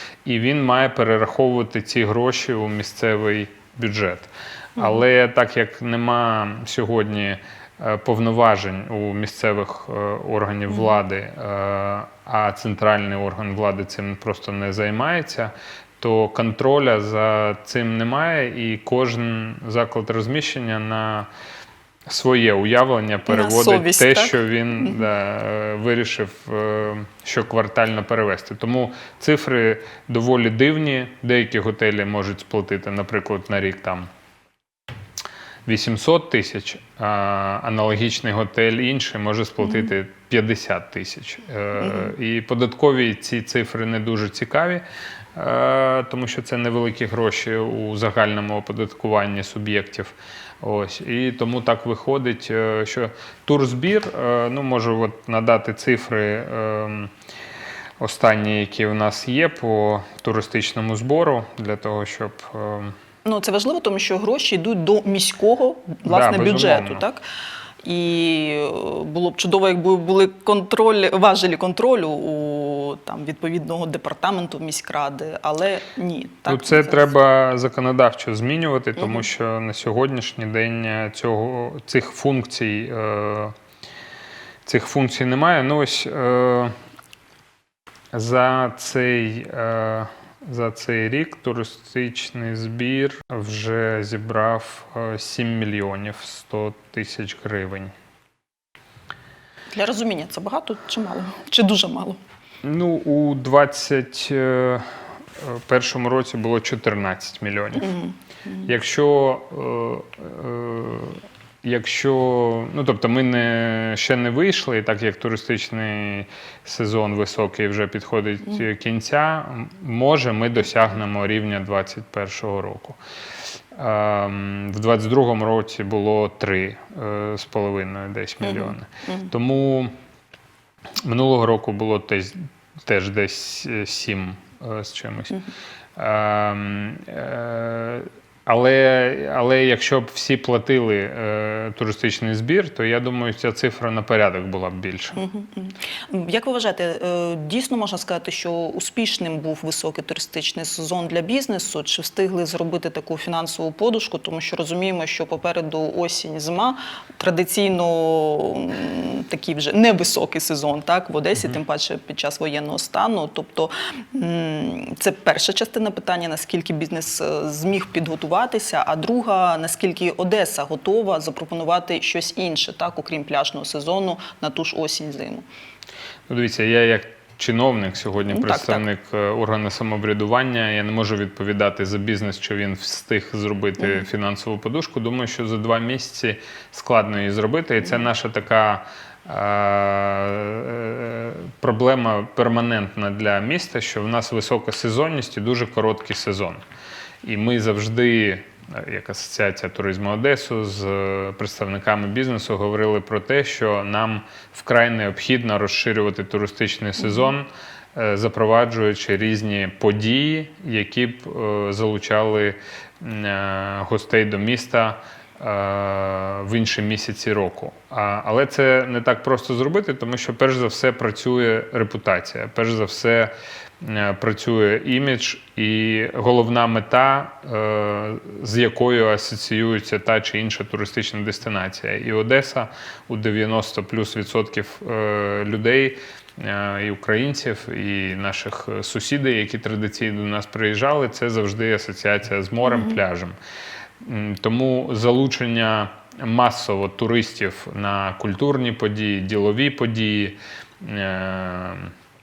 і він має перераховувати ці гроші у місцевий бюджет. Але так як нема сьогодні е, повноважень у місцевих е, органів влади, е, а центральний орган влади цим просто не займається, то контроля за цим немає, і кожен заклад розміщення на своє уявлення переводить совість, те, так? що він да, е, вирішив е, щоквартально перевести. Тому цифри доволі дивні. Деякі готелі можуть сплатити, наприклад, на рік там 800 тисяч, а аналогічний готель інший може сплатити 50 тисяч. Е, І податкові ці цифри не дуже цікаві, е, тому що це невеликі гроші у загальному оподаткуванні суб'єктів. Ось і тому так виходить, е, що турзбір, ну можу от надати цифри. ем, Останні, які у нас є по туристичному збору, для того, щоб ем, Ну, це важливо, тому що гроші йдуть до міського власне Да, бюджету, так? І е, було б чудово, якби були контроль, важелі контролю у там відповідного департаменту міськради, але ні. Так Ну, це треба законодавчо змінювати, тому що на сьогоднішній день е, цього, цих функцій, е, цих функцій немає. Ну, ось е, за цей, е, за цей рік туристичний збір вже зібрав е, 7 мільйонів 100 тисяч гривень. Для розуміння це багато чи мало? Чи дуже мало? Ну, у 2021 році було 14 мільйонів. Якщо, е, е, якщо, ну тобто ми не, ще не вийшли, так як туристичний сезон високий вже підходить е, кінця, може ми досягнемо рівня 2021 року. Ем, В 2022 році було 3 е, з половиною десь мільйони. Тому минулого року було теж, теж десь 7 з чимось. Але, але якщо б всі платили е, туристичний збір, то я думаю, ця цифра на порядок була б більша. Як ви вважаєте, е, дійсно можна сказати, що успішним був високий туристичний сезон для бізнесу? Чи встигли зробити таку фінансову подушку? Тому що розуміємо, що попереду осінь, зима традиційно такий вже невисокий сезон, так в Одесі, тим паче під час воєнного стану. Тобто це перша частина питання: наскільки бізнес е, зміг підготуватися, а друга наскільки Одеса готова запропонувати щось інше, так окрім пляжного сезону на ту ж осінь зиму. Ну, дивіться, я як чиновник сьогодні, Ну, так, представник е, органу самоврядування, я не можу відповідати за бізнес, що він встиг зробити фінансову подушку. Думаю, що за два місяці складно її зробити. І це наша така. е, Проблема перманентна для міста, що в нас висока сезонність і дуже короткий сезон. І ми завжди, е, як Асоціація туризму Одесу, з е, представниками бізнесу говорили про те, що нам вкрай необхідно розширювати туристичний сезон, е, запроваджуючи різні події, які б залучали гостей до міста. В інші місяці року. А, Але це не так просто зробити, тому що перш за все працює репутація, перш за все працює імідж і головна мета, е, з якою асоціюється та чи інша туристична дестинація. І Одеса у 90 плюс відсотків е, людей. е, І українців, і наших е, сусідів, які традиційно до нас приїжджали, це завжди асоціація з морем, пляжем. Тому залучення масово туристів на культурні події, ділові події, е, е,